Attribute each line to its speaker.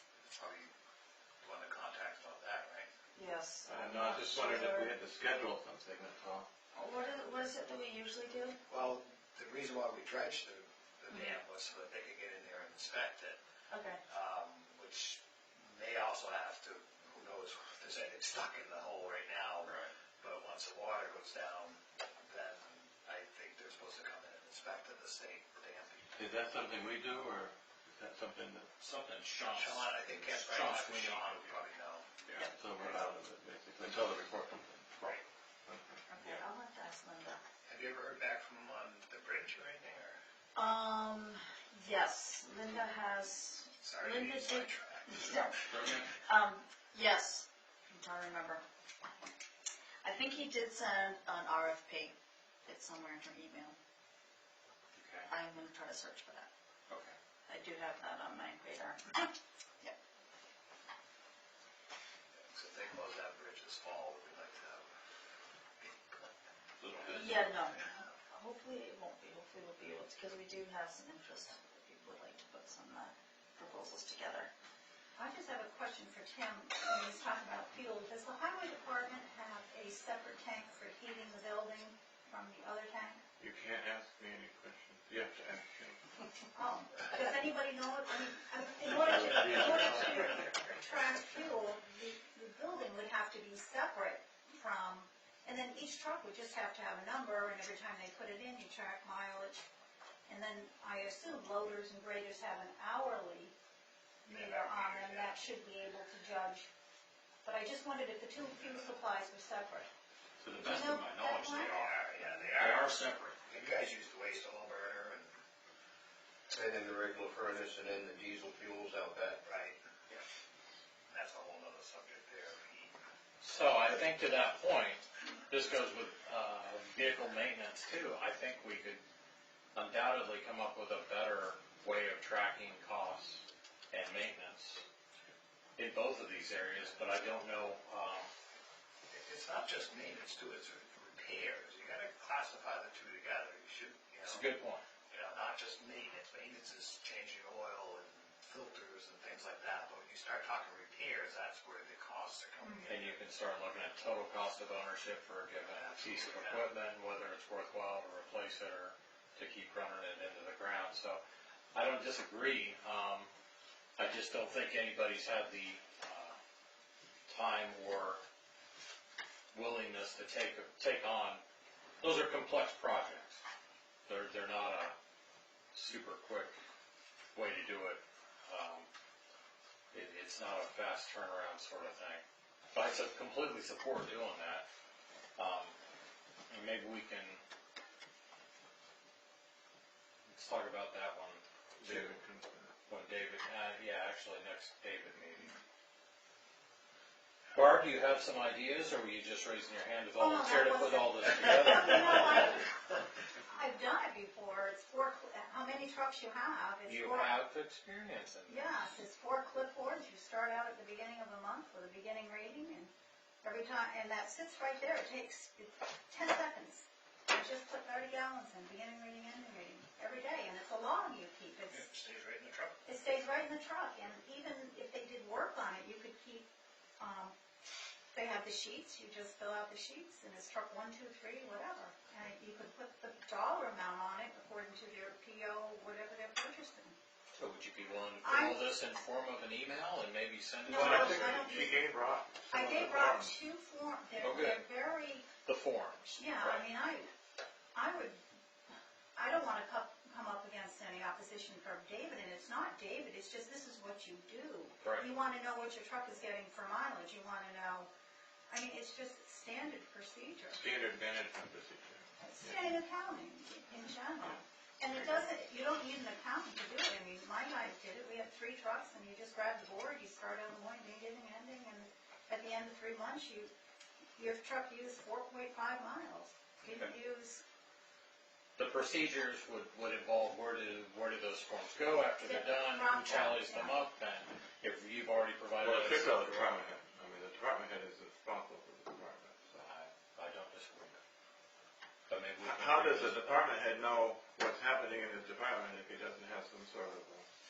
Speaker 1: just wondered if we had to schedule something, that's all.
Speaker 2: What is, what is it that we usually do?
Speaker 3: Well, the reason why we dredged the, the dam was so that they could get in there and inspect it,
Speaker 2: Okay.
Speaker 3: um, which they also have to, who knows if there's anything stuck in the hole right now.
Speaker 1: Right.
Speaker 3: But once the water goes down, then I think they're supposed to come in and inspect it, the state dam.
Speaker 1: Is that something we do, or is that something that,
Speaker 4: Something Sean.
Speaker 3: Sean, I think Kent, right, Sean
Speaker 4: Sean Sweeney.
Speaker 3: would probably know.
Speaker 1: yeah, so we're out of it, basically, until the report comes in?
Speaker 3: Right.
Speaker 2: Okay, I'll have to ask Linda.
Speaker 3: Have you ever heard back from, um, the bridge or anything, or?
Speaker 2: Um, yes, Linda has,
Speaker 3: Sorry,
Speaker 2: Linda
Speaker 3: you
Speaker 2: did-
Speaker 3: sidetracked.
Speaker 2: no, um, yes, I'm trying to remember. I think he did send an RFP. It's somewhere in her email.
Speaker 1: Okay.
Speaker 2: I'm gonna try to search for that.
Speaker 1: Okay.
Speaker 2: I do have that on my radar.
Speaker 3: So if they close that bridge this fall, we'd like to have.
Speaker 1: Little bit.
Speaker 2: Yeah, no, hopefully it won't be, hopefully we'll be able to, because we do have some interest, if people would like to put some uh, proposals together.
Speaker 5: I just have a question for Tim, when he's talking about fuel. Does the highway department have a separate tank for heating the building from the other tank?
Speaker 1: You can't ask me any questions, you have to ask him.
Speaker 5: Oh, does anybody know it? I mean, I mean, in order to, in order to track fuel, the, the building would have to be separate from, and then each truck would just have to have a number, and every time they put it in, you track mileage. And then I assume loaders and graders have an hourly meter on them, that should be able to judge. But I just wondered if the two fuel supplies were separate.
Speaker 4: To the best of my knowledge, they
Speaker 3: They
Speaker 4: are.
Speaker 3: are, yeah, they
Speaker 4: They
Speaker 3: are.
Speaker 4: are separate.
Speaker 3: You guys use the waste oil burner and.
Speaker 6: And then the regular furnace and then the diesel fuels out back.
Speaker 3: Right. That's a whole nother subject there.
Speaker 4: So I think to that point, this goes with uh, vehicle maintenance too. I think we could undoubtedly come up with a better way of tracking costs and maintenance in both of these areas, but I don't know, um,
Speaker 3: It- It's not just maintenance too, it's repairs. You gotta classify the two together. You should, you
Speaker 4: it's a
Speaker 3: know,
Speaker 4: good point.
Speaker 3: you know, not just maintenance. Maintenance is changing oil and filters and things like that, but when you start talking repairs, that's where the costs are coming in.
Speaker 4: And you can start looking at total cost of ownership for a given piece of equipment, whether it's worthwhile to replace it or to keep running it into the ground. So I don't disagree. Um, I just don't think anybody's had the, uh, time or willingness to take, take on. Those are complex projects. They're, they're not a super quick way to do it. Um, it, it's not a fast turnaround sort of thing. But I su- completely support doing that. Um, and maybe we can, let's talk about that one, David, when David, uh, yeah, actually next David meeting. Barb, do you have some ideas, or were you just raising your hand to
Speaker 5: Oh,
Speaker 4: volunteer to put all this
Speaker 5: You know,
Speaker 4: together?
Speaker 5: I- I've done it before, it's four, cl- how many trucks you have, it's
Speaker 4: You
Speaker 5: four.
Speaker 4: have experience in this.
Speaker 5: Yes, it's four clipboards, you start out at the beginning of a month with a beginning reading, and every time, and that sits right there, it takes it's ten seconds. I just put thirty gallons in, beginning reading, ending reading, every day, and it's a log you keep,
Speaker 3: It
Speaker 5: it's,
Speaker 3: stays right in the truck.
Speaker 5: it stays right in the truck, and even if they did work on it, you could keep, um, they have the sheets, you just fill out the sheets, and it's truck one, two, three, whatever. And you could put the dollar amount on it according to their PO, whatever they're purchasing.
Speaker 4: So would you be willing to put
Speaker 5: I-
Speaker 4: all this in form of an email and maybe send it
Speaker 5: No,
Speaker 1: Well, I
Speaker 4: to
Speaker 1: think
Speaker 5: I don't-
Speaker 1: she gave Rob. some
Speaker 5: I
Speaker 1: of
Speaker 5: gave
Speaker 1: the
Speaker 5: Rob
Speaker 1: forms.
Speaker 5: two form, they're,
Speaker 4: Okay.
Speaker 5: they're very,
Speaker 4: the forms?
Speaker 5: yeah, I mean, I, I would, I don't wanna come, come up against any opposition from David, and it's not David, it's just this is what you do.
Speaker 4: Right.
Speaker 5: You wanna know what your truck is getting for mileage, you wanna know, I mean, it's just standard procedure,
Speaker 1: Standard management procedure.
Speaker 5: standard accounting in general. And it doesn't, you don't need an accountant to do it, I mean, my guys did it, we had three trucks, and you just grab the board, you start on the one, beginning, ending, and at the end of three months, you, your truck used four point five miles. Didn't use,
Speaker 4: The procedures would, would involve where do, where do those forms go after they're done, who tallies them up, and if you've already provided.
Speaker 1: Well,
Speaker 4: us-
Speaker 1: it's just the department head, I mean, the department head is responsible for the department, so.
Speaker 4: I, I don't disagree. But maybe we
Speaker 1: H-
Speaker 4: can.
Speaker 1: How does
Speaker 4: revisit-
Speaker 1: the department head know what's happening in his department if he doesn't have some sort of, uh,